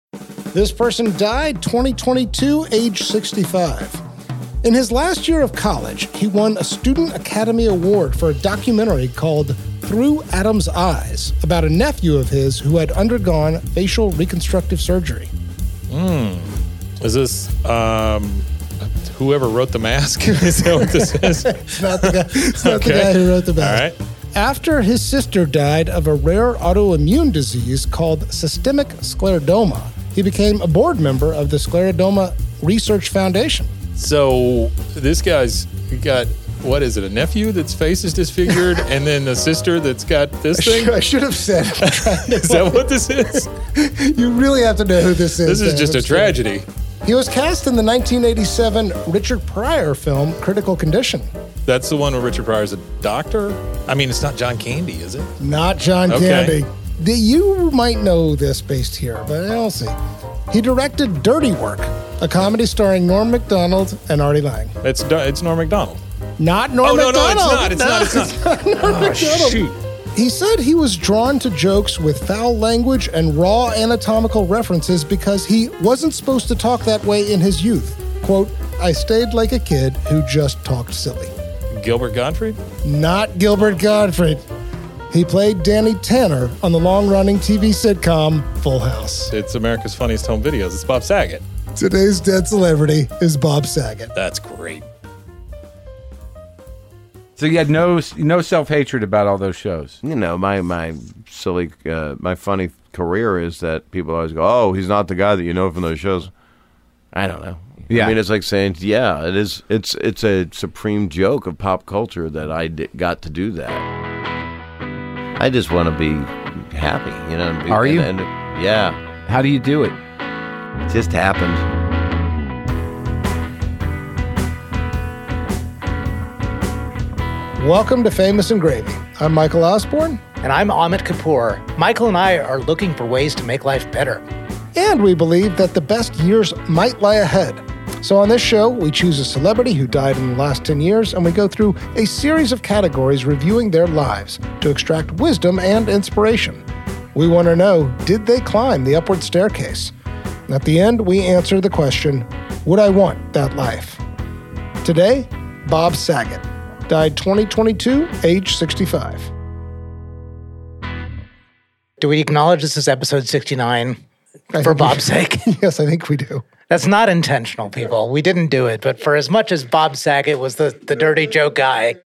This person died 2022, age 65. In his last year of college, he won a Student Academy Award for a documentary called Through Adam's Eyes about a nephew of his who had undergone facial reconstructive surgery. Hmm. Is this um, whoever wrote the mask? is that what this is? It's not the guy, it's not the guy who wrote the mask. right. After his sister died of a rare autoimmune disease called systemic scleroderma, he became a board member of the Scleroderma Research Foundation. So this guy's got what is it? A nephew that's face is disfigured, and then a sister that's got this thing. I should have said. I'm trying to- Is that what this is? you really have to know who this is. This is just a tragedy. He was cast in the 1987 Richard Pryor film Critical Condition. That's the one where Richard Pryor's a doctor. I mean, it's not John Candy, is it? Not John Okay. Candy. The- You might know this based here, but I'll see. He directed Dirty Work, a comedy starring Norm Macdonald and Artie Lange. It's it's Norm Macdonald. Not Norm Oh no, no, Macdonald. it's not. It's not. It's not. Norm ah, Macdonald. shoot. He said he was drawn to jokes with foul language and raw anatomical references because he wasn't supposed to talk that way in his youth. Quote, I stayed like a kid who just talked silly. Gilbert Gottfried. Not Gilbert Gottfried. He played Danny Tanner on the long running TV sitcom Full House. It's America's Funniest Home Videos. It's Bob Saget. Today's dead celebrity is Bob Saget. That's great. So you had no no self hatred about all those shows. you know, my my silly, uh, my funny career is that people always go, "Oh, he's not the guy that you know from those shows." I don't know. Yeah. I mean, it's like saying, "Yeah, it is." It's it's a supreme joke of pop culture that I got to do that. I just want to be happy, you know. and be- Are you? And, and- yeah, How do you do it? it just happened. Welcome to Famous and Gravy. I'm Michael Osborne, And I'm Amit Kapoor. Michael and I are looking for ways to make life better. and we believe that the best years might lie ahead. So, on this show, we choose a celebrity who died in the last 10 years and we go through a series of categories reviewing their lives to extract wisdom and inspiration. We want to know did they climb the upward staircase? At the end, we answer the question Would I want that life? Today, Bob Saget died 2022, age 65. Do we acknowledge this is episode 69 for we- Bob's sake? yes, I think we do. That's not intentional, people. We didn't do it. But for as much as Bob Saget was the, the dirty joke guy,